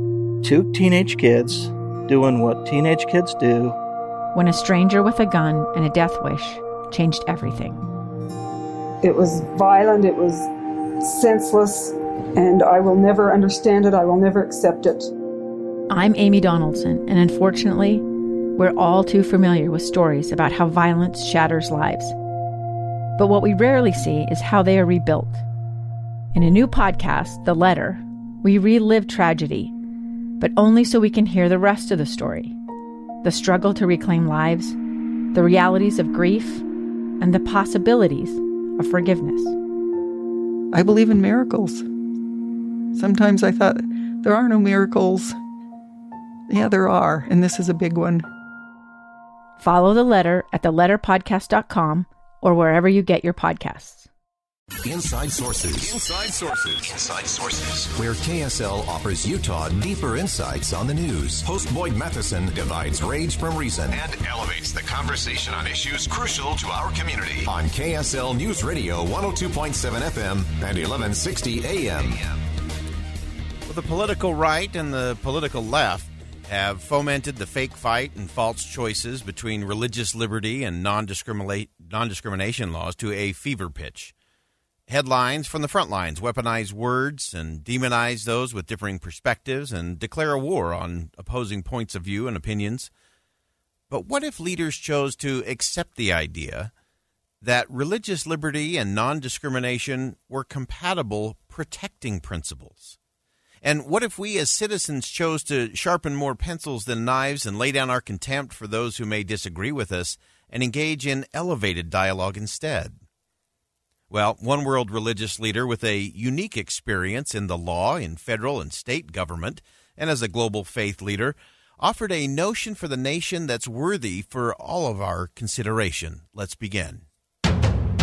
Two teenage kids doing what teenage kids do. When a stranger with a gun and a death wish changed everything. It was violent, it was senseless, and I will never understand it. I will never accept it. I'm Amy Donaldson, and unfortunately, we're all too familiar with stories about how violence shatters lives. But what we rarely see is how they are rebuilt. In a new podcast, The Letter, we relive tragedy, but only so we can hear the rest of the story the struggle to reclaim lives, the realities of grief, and the possibilities of forgiveness. I believe in miracles. Sometimes I thought, there are no miracles. Yeah, there are, and this is a big one. Follow the letter at theletterpodcast.com or wherever you get your podcasts. Inside Sources. Inside Sources. Inside Sources. Where KSL offers Utah deeper insights on the news. Host Boyd Matheson divides rage from reason and elevates the conversation on issues crucial to our community. On KSL News Radio 102.7 FM and 1160 AM. Well, the political right and the political left have fomented the fake fight and false choices between religious liberty and non discrimination laws to a fever pitch. Headlines from the front lines weaponize words and demonize those with differing perspectives and declare a war on opposing points of view and opinions. But what if leaders chose to accept the idea that religious liberty and non discrimination were compatible protecting principles? And what if we as citizens chose to sharpen more pencils than knives and lay down our contempt for those who may disagree with us and engage in elevated dialogue instead? Well, one world religious leader with a unique experience in the law, in federal and state government, and as a global faith leader, offered a notion for the nation that's worthy for all of our consideration. Let's begin.